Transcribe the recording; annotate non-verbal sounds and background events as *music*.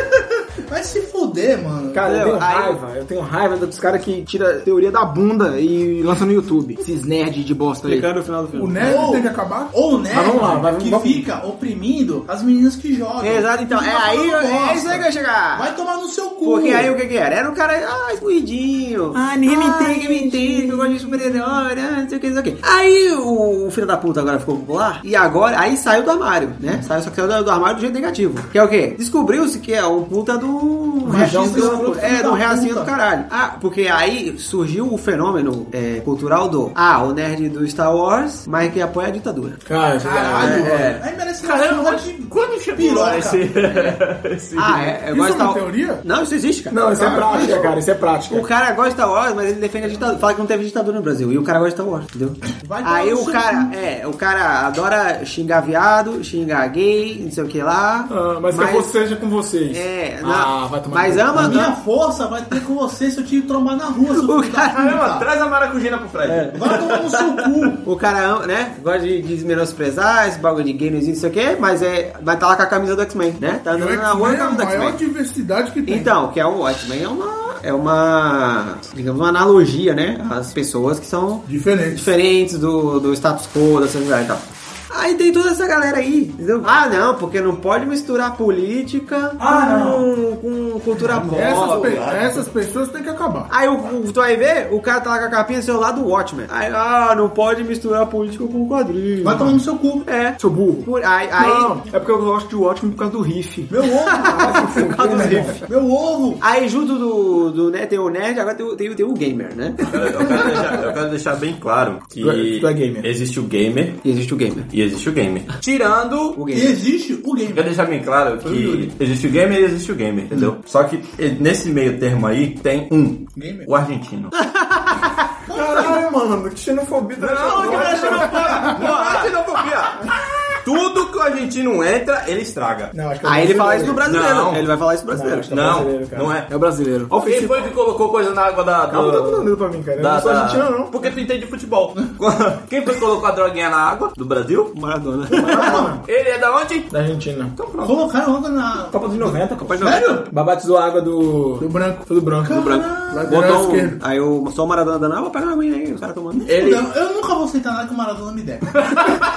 Vai se fuder, mano. Cara, eu Entendeu? tenho Aí- raiva. Eu tenho raiva dos caras que tira teoria da bunda e lança no YouTube. É. Esses nerds de bosta aí. no final do O nerd Ou- tem que acabar? Ou o nerd Mas vamos lá, vai- que vamos- fica oprimindo as meninas que jogam. Exato, então. É Fica aí, falando é bosta. isso aí que eu ia chegar. Vai tomar no seu cu. Porque aí o que que era? Era um cara, ah, excluidinho. Ah, ninguém me entende. Ninguém me entende, eu gosto de super-herói, ah, não sei o que, não sei o que. Aí o, o filho da puta agora ficou popular, e agora, aí saiu do armário, né? Saiu, só que saiu do, do armário do jeito negativo. Que é o quê? Descobriu-se que é um puta do... reação racista escroto, escroto. filho É, da do reacinho puta. do caralho. Ah, porque aí surgiu o fenômeno é, cultural do, ah, o nerd do Star Wars, mas que apoia a ditadura. Ah, Caralho, É. velho. Aí merece Caramba, uma de quando piroca. Ah, é, é Isso igual é Star uma Wars. teoria? Não, isso existe, cara. Ah, Não, isso é prática, cara. Isso é O prática. cara gosta de Star Wars, mas ele defende a ditadura. Fala que não teve ditadura no Brasil. E o cara gosta de Star Wars, entendeu? Vai um tomar Aí no o seu cara, cu. é, o cara adora xingar viado, xingar gay, não sei o que lá. Ah, mas que eu seja com vocês. É, na- Ah, vai tomar. Mas é A uma. minha força vai ter com você se eu te trombar na rua, seu O filho da cara- puta. Traz a maracujina pro Fred. É. Vai tomar no seu cu. O cara, ama, né? Gosta de, de menosprezar esse bagulho de gamezinho, não sei o quê, mas é, vai estar lá com a camisa do X-Men, né? Tá O andando na X-Men rua com a é a camisa do maior X-Men. diversidade que tem. Então, que é o X-Men é uma. É uma. Digamos, uma analogia, né? As pessoas que são Diferente. diferentes do, do status quo, da sociedade e tal. Aí tem toda essa galera aí, entendeu? Ah, não, porque não pode misturar política Ah, com, com cultura Essas, pop. pe- essas pessoas têm que acabar. Aí o, o- tu vai ver, o cara tá lá com a capinha do celular do Watchmen. Aí, ah, não pode misturar política com quadrinho. Vai tomar no seu cu. É. Seu burro. Por- aí, aí, Não, é porque eu gosto de Watchmen por causa do riff. Meu *laughs* ovo. causa do riff. Meu ovo. aí junto do, do né, tem o nerd, agora tem, o- tem, o- tem o gamer, né? Eu quero, deixar, eu quero deixar bem claro que Tu é gamer. existe o gamer E existe o gamer. e existe o gamer. Tirando O o E gamer. existe o Eu game. quero deixar bem claro que existe o gamer e existe o gamer, entendeu? Só que eh, nesse meio termo aí tem um, Gamer. o *laughs* argentino. Caralho, mano, xenofobia tá ah, Tudo que o argentino entra, ele estraga. Não, acho que Aí ele fala isso no brasileiro. Não. Ele vai falar isso no brasileiro. tá Não, não é. É o brasileiro. Ó, o Quem Felipe. foi que colocou coisa na água da... Calma, do- tá mudando pra mim, cara. Eu da- não sou da- argentino, não. Porque tu entende de futebol. *laughs* Quem foi que colocou a droguinha na água do Brasil? *laughs* Maradona. Ele é da onde? Da Argentina. Então Colocaram onda na. Copa de 90, Copa de 90. Sério? Babatizou a água do. Do branco. do branco. Do branco. Lateral Botou um- esquerdo. Aí o, só o Maradona dando, ah, vou pegar uma aguinha aí, o cara tomando. Ele... Não, eu nunca vou aceitar nada que o Maradona me der.